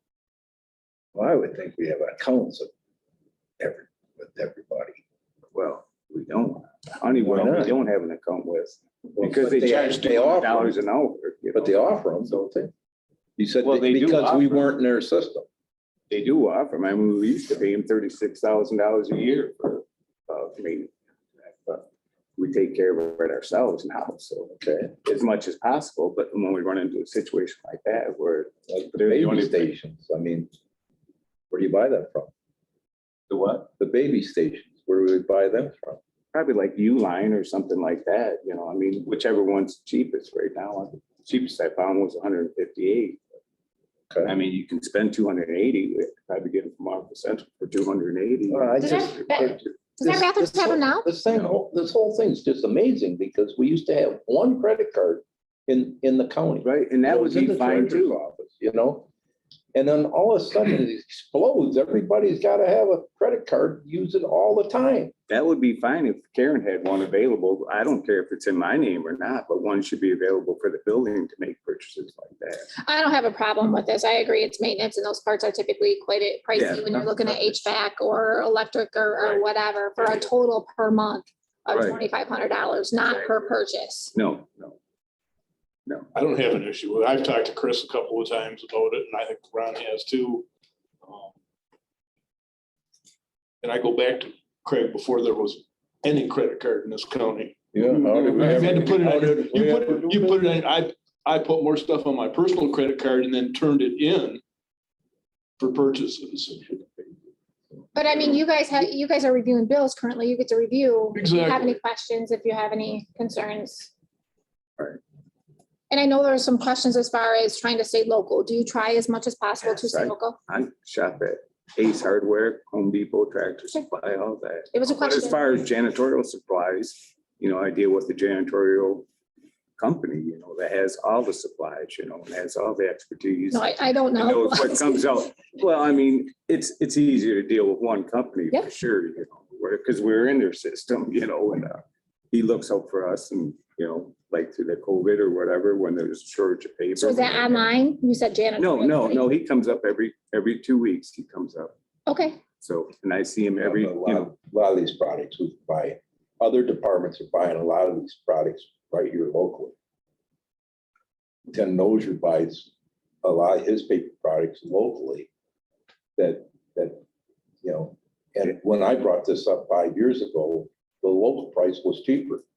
Well, I would think we have accounts of every, with everybody. Well, we don't. Honeywell, Why not? we don't have an account with, because they But charge they two hundred offer dollars them. an hour. you But they know. offer them, don't they? You said Well, that they do because we offer 'em. weren't in their system. They do offer 'em. I mean, we used to pay them thirty-six thousand dollars a year for, uh, maintenance. But We take care of it ourselves now, so Okay. as much as possible, but when we run into a situation like that where. Like the They're the baby only- stations, I mean, where do you buy that from? The what? The baby stations, where do we buy them from? Probably like U-Line or something like that, you know, I mean, whichever one's cheapest right now. uh, Cheapest I found was hundred and fifty-eight. I Okay. mean, you can spend two hundred and eighty, probably get it from Office Central for two hundred and eighty. Well, I Does just- that- Does that This- Rapids this have them whole- now? This thing, whole- this whole thing's just amazing because we used to have one credit card in, in the county. Right, and that It would in be the fine treasurer's too. office, You know? And then all of a sudden it explodes. Everybody's got to have a credit card, use it all the time. That would be fine if Karen had one available. I don't care if it's in my name or not, but one should be available for the building to make purchases like that. I don't have a problem with this. I agree, it's maintenance and those parts are typically quite a- pricey Yeah. when you're looking at HVAC or electric or, or Right. whatever for a total per month of Right. twenty-five hundred dollars, not per purchase. No, no. No, I don't have an issue with it. I've talked to Chris a couple of times about it, and I think Ron has too. Um, And I go back to Craig before there was any credit card in this county. Yeah. how did we You ever- had to put it, how did on- we you put ever do it, you that? put it, in- I, I put more stuff on my personal credit card and then turned it in for purchases. But I mean, you guys have, you guys are reviewing bills currently. You get to review. If you have Exactly. any questions, if you have any concerns. Right. And I know there are some questions as far as trying to stay local. Do you try as much as possible to Yes, stay I- local? I shop at Ace Hardware, Home Depot, Tractor Supply, all that. It was a But as question. far as janitorial supplies, you know, I deal with the janitorial company, you know, that has all the supplies, you know, and has all the expertise. No, I, I don't and know. knows What comes out. Well, I mean, it's, it's easier to deal with one company Yeah. for sure, you know, because we're in their system, you know, and uh, he looks out for us and, you know, like through the COVID or whatever, when there's a shortage of paper. So is that online? You said janitor. No, no, no, he comes up every, every two weeks, he comes up. Okay, So, and I see him every, A you lot- know, a Lot of these products we buy, other departments are buying a lot of these products right here locally. Tim Nozier buys a lot of his paper products locally that, that, you know, and when I brought this up five years ago, the local price was cheaper.